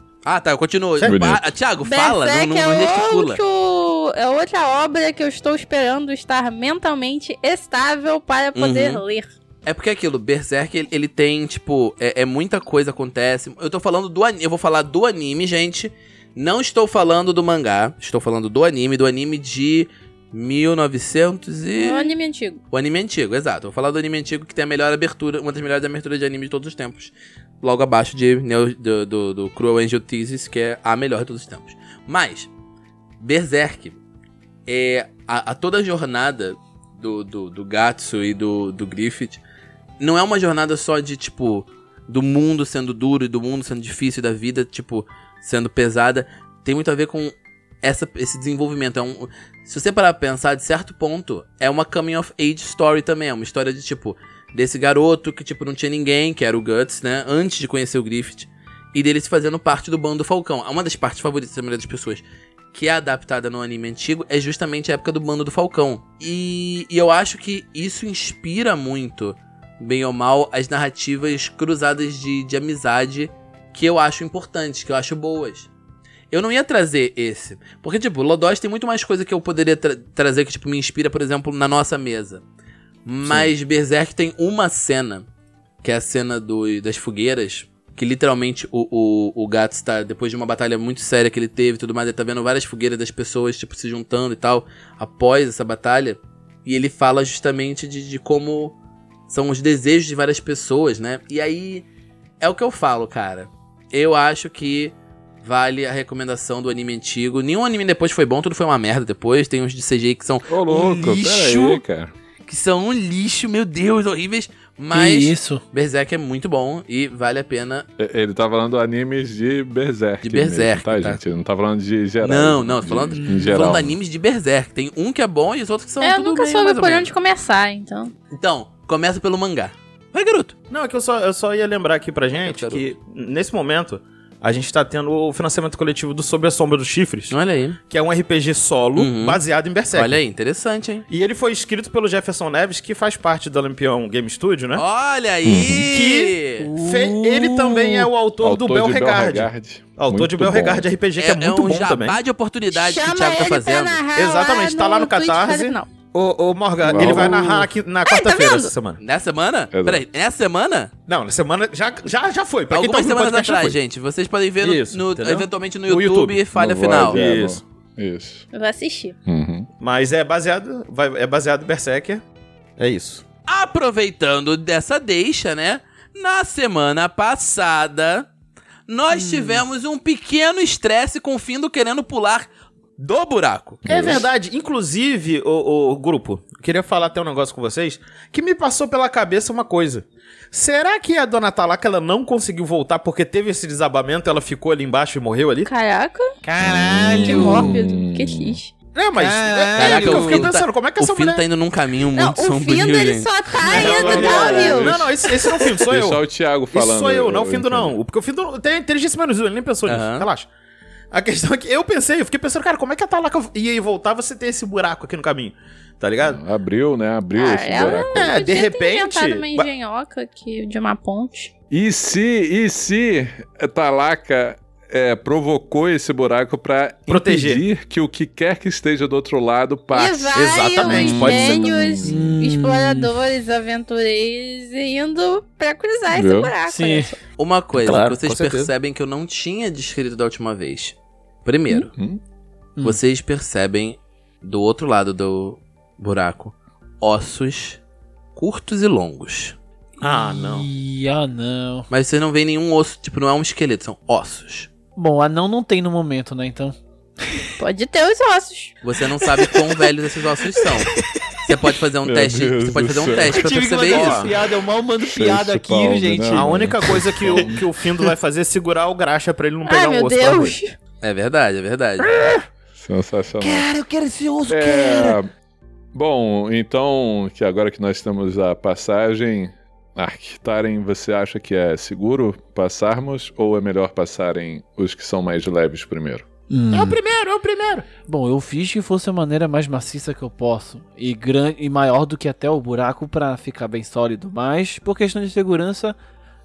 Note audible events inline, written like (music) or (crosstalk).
Ah, tá, eu continuo. Sério? Ah, Tiago, fala, não, Berserk não, não é, gesticula. outro, é outra obra que eu estou esperando estar mentalmente estável para poder Uhum. ler. É porque é aquilo, Berserk, ele, ele tem, tipo, é, é muita coisa acontece. Eu tô falando do anime, eu vou falar do anime, gente. Não estou falando do mangá, estou falando do anime, do anime de 1900 e... É um anime antigo. O anime é antigo, exato. Vou falar do anime antigo que tem a melhor abertura, uma das melhores aberturas de anime de todos os tempos. Logo abaixo de Neo- do, do, do Cruel Angel Thesis, que é a melhor de todos os tempos. Mas, Berserk, é, a, a toda a jornada do, do, do Gatsu e do, do Griffith não é uma jornada só de, tipo, do mundo sendo duro e do mundo sendo difícil, e da vida, tipo, sendo pesada. Tem muito a ver com essa, esse desenvolvimento. É um, se você parar pra pensar, de certo ponto, é uma coming of age story também. É uma história de, tipo, desse garoto que, tipo, não tinha ninguém, que era o Guts, né? Antes de conhecer o Griffith. E dele se fazendo parte do bando do Falcão. É Uma das partes favoritas da maioria das pessoas que é adaptada no anime antigo é justamente a época do bando do Falcão. E, e eu acho que isso inspira muito, bem ou mal, as narrativas cruzadas de, de amizade que eu acho importantes, que eu acho boas. Eu não ia trazer esse. Porque, tipo, Lodoss tem muito mais coisa que eu poderia tra- trazer que, tipo, me inspira, por exemplo, na nossa mesa. Mas Berserk tem uma cena, que é a cena do, das fogueiras, que literalmente o, o, o gato está, depois de uma batalha muito séria que ele teve e tudo mais, ele tá vendo várias fogueiras das pessoas, tipo, se juntando e tal, após essa batalha. E ele fala justamente de, de como são os desejos de várias pessoas, né? E aí, é o que eu falo, cara. Eu acho que vale a recomendação do anime antigo. Nenhum anime depois foi bom, tudo foi uma merda depois. Tem uns de CGI que são Ô, louco, lixo. peraí, cara. que são um lixo, meu Deus, horríveis. Que Mas isso. Berserk é muito bom e vale a pena. E- Ele tá falando animes de Berserk. De Berserk, mesmo, tá, tá. gente? Não tá falando de geral. Não, não, tô de- falando- em Tô geral. falando de né? animes de Berserk. Tem um que é bom e os outros que são. É, eu tudo nunca meio soube mais ou por menos. onde começar, então. Então, começa pelo mangá. Vai, garoto. Não, é que eu só, eu só ia lembrar aqui pra gente Eu quero- que, nesse momento, a gente tá tendo o financiamento coletivo do Sob a Sombra dos Chifres, Olha aí. que é um RPG solo Uhum. baseado em Berserk. Olha aí, interessante, hein? E ele foi escrito pelo Jefferson Neves, que faz parte da Lampião Game Studio, né? Olha aí! Uhum. Que- Fe- Ele também é o autor, do Autor de Belregard. Belregard. Autor Muito de Belregard bom. RPG, que é, muito um bom jabá também. de oportunidade que o Chama Thiago tá ele pra fazendo. narrar Exatamente, lá tá lá no Twitch, faz Catarse. isso Não. Ô, ô Morgan, Uau. ele vai narrar aqui na tá quarta-feira vendo? essa semana. Nessa semana? Exato. Peraí, nessa semana? Não, na semana já, já, já foi. Pra quem Algumas tá ouvindo semanas podcast, já atrás, foi. gente. Vocês podem ver no- Isso, no- entendeu? eventualmente no No YouTube, YouTube. falha No final. Void Emo. Isso. Isso. Eu vou assistir. Uhum. Mas é baseado, vai- é baseado em Berserker. É isso. Aproveitando dessa deixa, né? Na semana passada, Hum. nós tivemos um pequeno estresse com o Findo querendo pular do buraco. É verdade. Inclusive, o, grupo, queria falar até um negócio com vocês, que me passou pela cabeça uma coisa. Será que a dona Talaca ela não conseguiu voltar porque teve esse desabamento, ela ficou ali embaixo e morreu ali? Caraca, que Hum. Caralho. mórbido. Que triste. É, mas é, é, Caraca, que eu o fiquei Findo tá- pensando, como é que O essa Findo mulher... tá indo num caminho Hum, Não, muito o sombrio, Findo ele gente. só tá Não, não, indo downhill. não, não, esse, esse não é o Findo, sou eu. Isso é o Thiago falando. Isso sou eu, não o eu Findo entendi. não. Porque o Findo tem inteligência menos um, ele nem pensou Aham. nisso. Relaxa. A questão é que eu pensei, eu fiquei pensando, cara, como é que a Talaca ia e voltar você ter esse buraco aqui no caminho? Tá ligado? Abriu, né? Abriu Ah, esse ela- buraco. É, de Podia ter repente. inventado uma ba- engenhoca aqui de uma ponte. E se, e se Talaca é, provocou esse buraco pra Proteger. impedir que o que quer que esteja do outro lado E passe? vai Exatamente, os pode ser gênios, Hum. exploradores, aventureiros indo pra cruzar esse Viu? buraco. Sim. olha só. Uma coisa Claro, que vocês com certeza. percebem que eu não tinha descrito da última vez. Primeiro, Uhum. Hum? Hum. vocês percebem do outro lado do buraco ossos curtos e longos. Ah, não. Ih, ah, não. Mas vocês não veem nenhum osso, tipo, não é um esqueleto, são ossos. Bom, anão não tem no momento, né, então. Pode ter os ossos. Você não sabe (laughs) quão velhos esses ossos são. Você pode fazer um Meu teste, Deus você pode do fazer um céu. teste pra perceber mandar isso. isso. piada, eu mal mando piada aqui, Paulo, gente. né? A única coisa que o, que o Findo vai fazer é segurar o graxa pra ele não pegar Ai, um meu osso. pra rua. Deus. É verdade, é verdade. Sensacional. eu quero esse osso, É, bom, então, que agora que nós temos a passagem, Arctaren, você acha que é seguro passarmos ou é melhor passarem os que são mais leves primeiro? Hum. É o primeiro, é o primeiro. Bom, eu fiz que fosse a maneira mais maciça que eu posso. E grande e maior do que até o buraco pra ficar bem sólido. Mas, por questão de segurança,